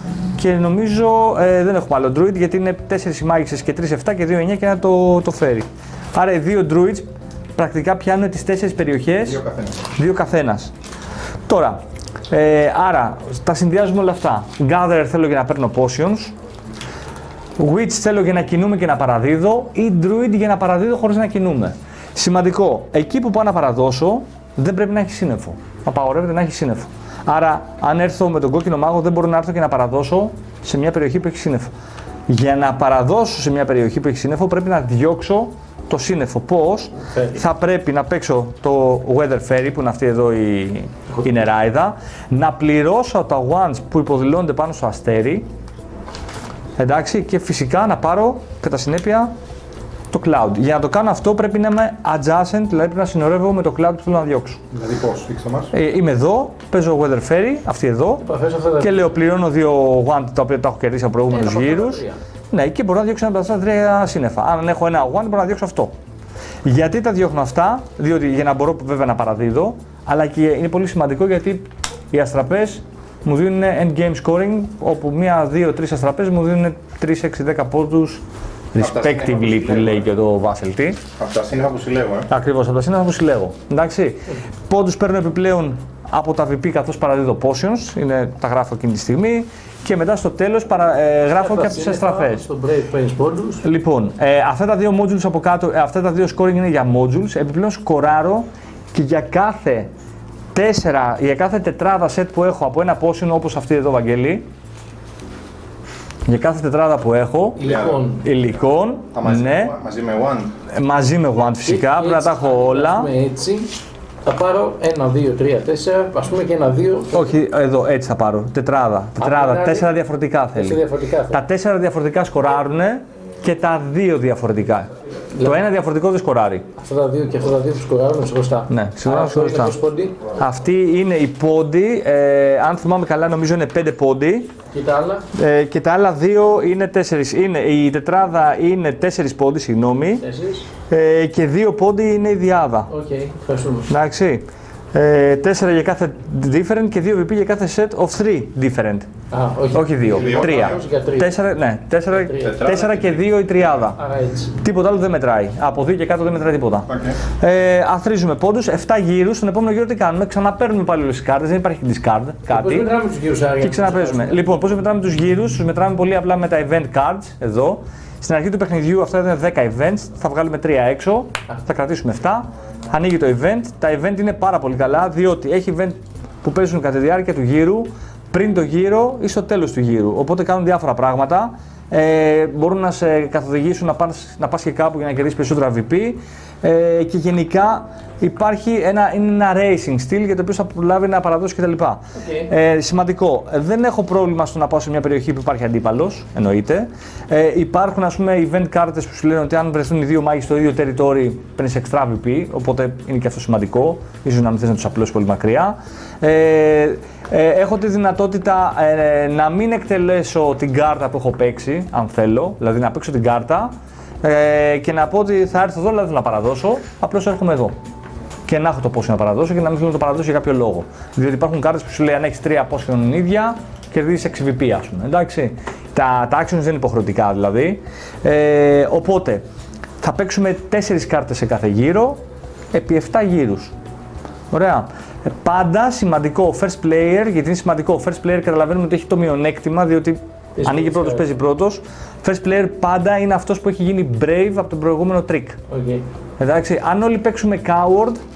Και νομίζω ε, δεν έχουμε άλλο Druid γιατί είναι 4 οι μάγισσες και 3 7 και 2 9 και ένα το, το φέρει. Άρα οι δύο Druids πρακτικά πιάνουν τις 4 περιοχές Δύο καθένας. Δύο καθένας. Τώρα, ε, άρα τα συνδυάζουμε όλα αυτά. Gather θέλω για να παίρνω potions. Witch θέλω για να κινούμε και να παραδίδω. Ή Druid για να παραδίδω χωρίς να κινούμε. Σημαντικό, εκεί που πάω να παραδώσω δεν πρέπει να έχει σύννεφο. Απαγορεύεται να έχει σύννεφο. Άρα, αν έρθω με τον κόκκινο μάγο, δεν μπορώ να έρθω και να παραδώσω σε μια περιοχή που έχει σύννεφο. Για να παραδώσω σε μια περιοχή που έχει σύννεφο, πρέπει να διώξω το σύννεφο. Πώς, Fairy. θα πρέπει να παίξω το Weather Fairy, που είναι αυτή εδώ η, η νεράιδα, να πληρώσω τα wands που υποδηλώνονται πάνω στο αστέρι, εντάξει, και φυσικά να πάρω κατά συνέπεια το cloud. Για να το κάνω αυτό πρέπει να είμαι adjacent, δηλαδή πρέπει να συνορεύω με το cloud που θέλω να διώξω. Δηλαδή πώς, δείξτε μας. Ε, είμαι εδώ, παίζω Weather Fairy, αυτή εδώ, επαφές αυτά τα και λέω πληρώνω δύο wand τα οποία τα έχω κερδίσει από προηγούμενους Ένα από γύρους. αυτά τα τρία. Ναι, και μπορώ να διώξω ένα από αυτά τα τρία σύννεφα. Αν έχω ένα wand, μπορώ να διώξω αυτό. Γιατί τα διώχνω αυτά, διότι για να μπορώ βέβαια να παραδίδω, αλλά και είναι πολύ σημαντικό γιατί οι αστραπές μου δίνουν end game scoring, όπου μία, δύο, τρεις αστραπές μου δίνουν 3, 6, 10 πόντους Αυτά respectively που συλλέγω. λέει και το Vassal T. Αυτά σύννεφα που συλλέγω, ε. Ακριβώς, από τα σύννεφα που συλλέγω. Εντάξει. Πόντους παίρνω επιπλέον από τα VP καθώς παραδίδω potions, είναι, τα γράφω εκείνη τη στιγμή. Και μετά στο τέλος ε, γράφω και από τις σύννεφα αστραφέ. Στο Brave Pains πόντους. Λοιπόν, ε, αυτά τα δύο modules από κάτω, ε, αυτά τα δύο scoring είναι για modules. Επιπλέον σκοράρω και για κάθε τέσσερα, για κάθε τετράδα set που έχω από ένα potion όπως αυτή εδώ, Βαγγέλη, για κάθε τετράδα που έχω, Λοιπόν, υλικών, Τα μαζί, ναι, μαζί με one. ε, μαζί με wand φυσικά, και πρέπει να έτσι, τα έχω όλα. αν γράψουμε έτσι, θα πάρω 1, 2, 3, 4, ας πούμε και ένα 2. Όχι, εδώ έτσι θα πάρω. Τετράδα. Τετράδα. δηλαδή, Τέσσερα διαφορετικά Τέσσερα θέλει. διαφορετικά θα. Τα τέσσερα διαφορετικά σκοράρουν και τα δύο διαφορετικά. Το Δηλαδή- ένα διαφορετικό δεν σκοράρει. Αυτά τα δύο και αυτά τα δύο που σκοράρουν ξεχωριστά. Ναι, ξεχωριστά, Άρα, αυτό είναι ξεχωριστά. ποιος πόντι Αυτή είναι η πόντι. Ε, αν θυμάμαι καλά, νομίζω είναι πέντε πόντι. Και τα άλλα; Ε, και τα άλλα δύο είναι τέσσερις. Είναι, η τετράδα είναι τέσσερις πόντι, συγγνώμη. Τέσσερις. Ε, και δύο πόντι είναι η διάδα. Οκ, ευχαριστούμε. Εντάξει. Ε, τέσσερα για κάθε different και δύο VP για κάθε set of three different. Α, όχι. Όχι δύο, Δύο, τρία. όχι για τρία. Τέσσερα, ναι, τέσσερα, Τετράδα τέσσερα και δύο η τριάδα. Άρα έτσι. Τίποτα άλλο δεν μετράει. Από δύο και κάτω δεν μετράει τίποτα. Οκ. Ε, αθρίζουμε πόντους, 7 γύρους. Στον επόμενο γύρο τι κάνουμε, ξαναπαίρνουμε πάλι όλες τις κάρτες, δεν υπάρχει discard, Πώς κάτι. μετράμε τους γύρους άρια. Και ξαναπέζουμε. Λοιπόν, πώς μετράμε τους γύρους, τους μετράμε πολύ απλά με τα event cards εδώ. Στην αρχή του παιχνιδιού αυτά είναι 10 events, θα βγάλουμε 3 έξω, θα κρατήσουμε 7. Ανοίγει το event. Τα event είναι πάρα πολύ καλά διότι έχει event που παίζουν κατά τη διάρκεια του γύρου, πριν το γύρο ή στο τέλος του γύρου. Οπότε κάνουν διάφορα πράγματα. Ε, μπορούν να σε καθοδηγήσουν να πας, να πας και κάπου για να κερδίσεις περισσότερα VP ε, και γενικά υπάρχει ένα, είναι ένα racing style για το οποίο θα προλάβει να παραδώσει κτλ. Ε, σημαντικό. Ε, Δεν έχω πρόβλημα στο να πάω σε μια περιοχή που υπάρχει αντίπαλος, εννοείται. Ε, υπάρχουν ας πούμε event κάρτε που σου λένε ότι αν βρεθούν οι δύο μάγοι στο ίδιο territory παίρνεις extra VP, οπότε είναι και αυτό σημαντικό. ίσως να μην θες να τους απλώσεις πολύ μακριά. Ε, ε, έχω τη δυνατότητα ε, να μην εκτελέσω την κάρτα που έχω παίξει, αν θέλω, δηλαδή να παίξω την κάρτα ε, και να πω ότι θα έρθω εδώ, δηλαδή να παραδώσω, απλώς έρχομαι εδώ. Και να έχω το πόσο να παραδώσω και να μην θέλω να το παραδώσω για κάποιο λόγο. Διότι υπάρχουν κάρτες που σου λέει αν έχεις τρία πόσιον ίδια, κερδίζει 6 VP, ας πούμε. Εντάξει. Τα, τα actions δεν είναι υποχρεωτικά δηλαδή. Ε, οπότε θα παίξουμε 4 κάρτες σε κάθε γύρο επί 7 γύρους. Ωραία. Ε, Πάντα σημαντικό first player, γιατί είναι σημαντικό. First player καταλαβαίνουμε ότι έχει το μειονέκτημα, διότι Παίζει Ανοίγει πρώτος, πρώτο, παίζει πρώτος. First player πάντα είναι αυτός που έχει γίνει brave από τον προηγούμενο trick. Οκ. Εντάξει, αν όλοι παίξουμε coward,